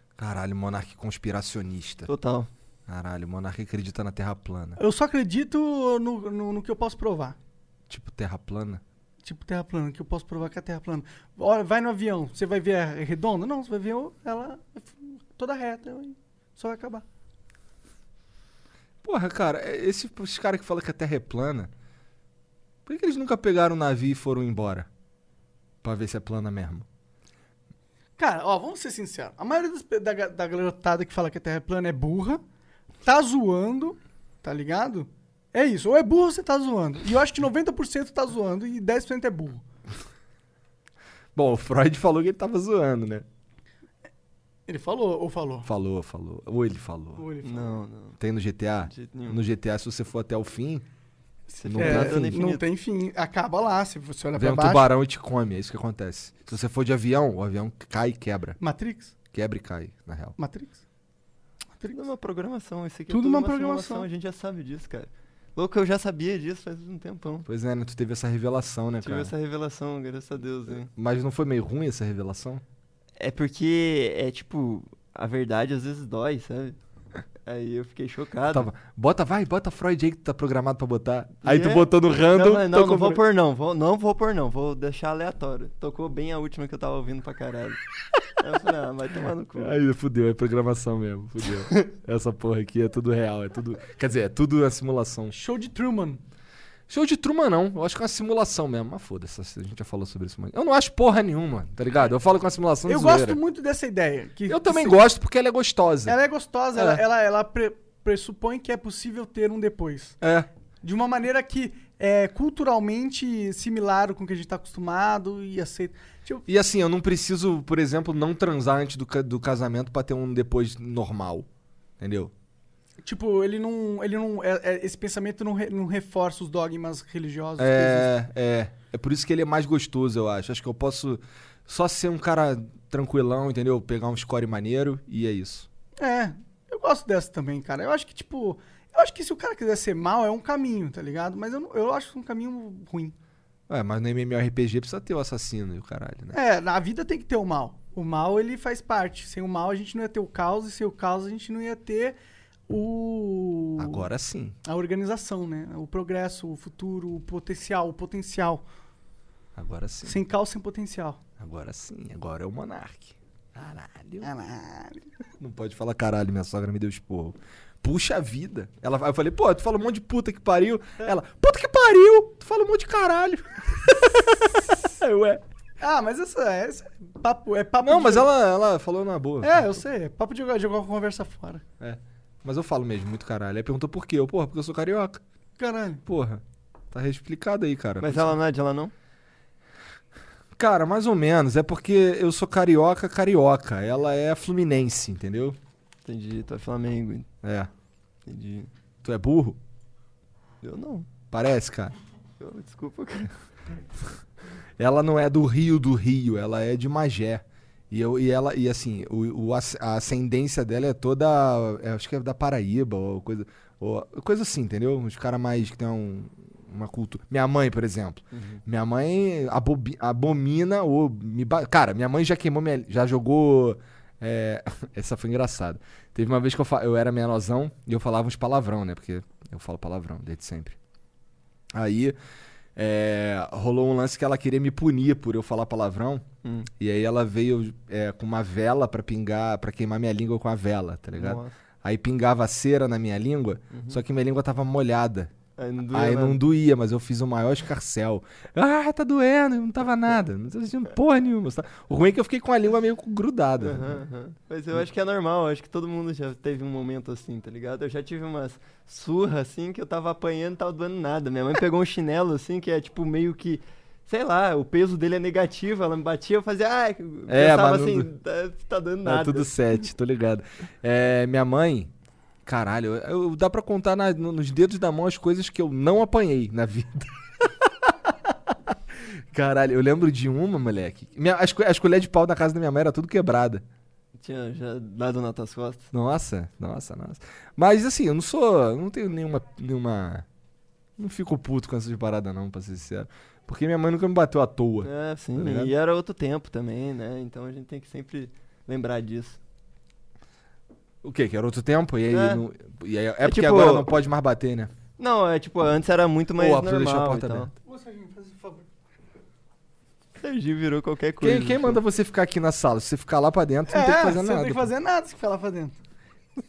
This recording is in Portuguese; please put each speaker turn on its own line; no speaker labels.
Caralho, monarca conspiracionista.
Total.
Caralho, monarca acredita na terra plana.
Eu só acredito no, no, no que eu posso provar.
Tipo, terra plana?
Tipo terra plana, que eu posso provar que é terra plana. Olha, vai no avião, você vai ver a redonda? Não, você vai ver o- ela toda reta. e Só vai acabar.
Porra, cara, é- esse, esses caras que falam que a terra é plana, por que, que eles nunca pegaram o navio e foram embora? Pra ver se é plana mesmo.
Cara, ó, vamos ser sinceros. A maioria das pe- da, ga- da garotada que fala que a Terra é plana é burra, tá zoando, tá ligado? É isso, ou é burro ou você tá zoando. E eu acho que 90% tá zoando e 10% é burro.
Bom, o Freud falou que ele tava zoando, né?
Ele falou ou falou?
Falou, falou. Ou ele falou.
Ou ele falou.
Não, não.
Tem no GTA?
De jeito nenhum.
No GTA, se você for até o fim,
Você
não
fica
tem
É,
pensando
fim.
infinito.
não tem fim. Acaba lá, se você olha
vem
pra
um
baixo.
tubarão e te come. É isso que acontece. Se você for de avião, o avião cai e quebra.
Matrix?
Quebra e cai, na real.
Matrix?
Tudo é
Matrix?
uma programação, isso aqui
Tudo
é
uma
uma
programação.
simulação, a gente já sabe disso, cara. Louco, eu já sabia disso faz um tempão.
Pois é, né? Tu teve essa revelação,
É,
né,
Tive
cara?
essa revelação, graças a Deus, né? hein.
Mas não foi meio ruim essa revelação?
É porque é tipo, a verdade às vezes dói, sabe? Aí eu fiquei chocado.
Tava, bota, vai, bota Freud aí que tu tá programado pra botar. Aí tu
É.
botou no random. tá
não, mas não,
tocou
não vou
pro-
pôr não, vou, não vou pôr não, vou deixar aleatório. Tocou bem a última que eu tava ouvindo pra caralho. Aí eu falei, ah, vai tomar no cu.
Aí fudeu, é programação mesmo, fudeu. Essa porra aqui é tudo real, é tudo. Quer dizer, é tudo uma simulação.
Show de Truman.
Show de Truman não, eu acho que é uma simulação mesmo. Mas foda-se, a gente já falou sobre isso. Mas eu não acho porra nenhuma, tá ligado? Eu falo com a simulação de
Eu
zoeira.
gosto muito dessa ideia. Que,
Eu também
que se-
gosto porque ela é gostosa.
Ela é gostosa,
É.
ela, ela, ela pre- pressupõe que é possível ter um depois.
É.
De uma maneira que é culturalmente similar com o que a gente tá acostumado e aceita. Tipo,
E assim, eu não preciso, por exemplo, não transar antes do, ca- do casamento pra ter um depois normal. Entendeu?
tipo, ele não. Ele não é- é- esse pensamento não, re- não reforça os dogmas religiosos. que existem.
É, é. É por isso que ele é mais gostoso, eu acho. Acho que eu posso só ser um cara tranquilão, entendeu? Pegar um score maneiro e é isso.
É, eu gosto dessa também, cara. Eu acho que, tipo. Eu acho que se o cara quiser ser mal, é um caminho, tá ligado? Mas eu, não- eu acho um caminho ruim.
Ué, mas no MMORPG precisa ter o assassino e o caralho, né?
É, na vida tem que ter o mal. O mal, ele faz parte. Sem o mal, a gente não ia ter o caos, e sem o caos, a gente não ia ter o.
Agora sim.
a organização, né? O progresso, o futuro, o potencial, o potencial.
Agora sim.
Sem caos, sem potencial.
Agora sim. Agora é o monarque. Caralho.
Caralho.
Não pode falar caralho, minha sogra me deu esporro. Puxa vida. Ela, eu falei, pô, tu fala um monte de puta que pariu.
É.
Ela, puta que pariu. Tu fala um monte de caralho. eu é.
Ah, mas essa, essa é papo, é papo
Não,
de-
mas ela, ela falou na boa.
É, eu sei, é papo de jogar, jogar uma conversa fora.
Mas eu falo mesmo, muito caralho. Aí perguntou por quê? Eu, porra, porque eu sou carioca.
Caralho.
Porra, tá reexplicado aí, cara.
Mas ela não é de lá não?
Cara, mais ou menos. É porque eu sou carioca, carioca. Ela é fluminense, entendeu?
Entendi, tu é Flamengo,
É.
entendi.
Tu é burro?
Eu não.
Parece, cara.
Eu, desculpa, cara.
Tá Ela não é do Rio do Rio, ela é de Magé. E, eu, e ela, e assim, o, o as- a ascendência dela é toda. é, acho que é da Paraíba ou coisa. ou- coisa assim, entendeu? Uns caras mais que tem um- uma cultura. Minha mãe, por exemplo. Minha mãe abobi- abomina ou. Me ba- Cara, minha mãe já queimou minha. Já jogou. é, Essa foi engraçada. Teve uma vez que eu, fa- eu era menorzão e eu falava uns palavrão, né? Porque eu falo palavrão desde sempre. Aí é, rolou um lance que ela queria me punir por eu falar palavrão.
Hum.
E aí ela veio é, com uma vela pra pingar, pra queimar minha língua com a vela, tá ligado?
Nossa.
Aí pingava cera na minha língua, só que minha língua tava molhada.
Aí não doeu
Aí
nada.
não doía, mas eu fiz o maior escarcel. Ah, tá doendo, não tava nada. Não tava sentindo porra nenhuma. Tá... O ruim é que eu fiquei com a língua meio grudada.
Aham, aham. Mas eu acho que é normal, acho que todo mundo já teve um momento assim, tá ligado? Eu já tive umas surra assim que eu tava apanhando e tava doendo nada. Minha mãe pegou um chinelo assim que é tipo meio que. Sei lá, o peso dele é negativo, ela me batia, eu fazia, ah, eu
É,
pensava
mas não
assim,
do-
tá, tá dando
Tá
nada.
tudo sete, tô ligado. É, minha mãe, caralho, eu, eu- dá pra contar na- no- nos dedos da mão as coisas que eu não apanhei na vida. Caralho, eu lembro de uma, moleque. Minha- as, co- as colheres de pau da casa da minha mãe era tudo quebrada.
Tinha já dado nas tuas costas.
Nossa, nossa, nossa. Mas assim, eu não sou. eu Não tenho nenhuma. nenhuma... Não fico puto com essas paradas, não, pra ser sincero. Porque minha mãe nunca me bateu à toa.
É, sim,
tá ligado?
e era outro tempo também, né? Então a gente tem que sempre lembrar disso.
O quê? Que era outro tempo? E aí.
É.
não- e aí- é porque
tipo-
agora não pode mais bater, né?
Não, é tipo, antes era muito mais
Ou a
normal.
pessoa deixou a porta
e tal.
aberta.
Ô, Serginho, faz esse favor.
Sergi virou qualquer coisa.
Quem, quem
tipo.
manda você ficar aqui na sala? Se você ficar lá pra dentro, você não tem que
É,
fazer
você
nada.
não tem que fazer nada se ficar lá pra dentro.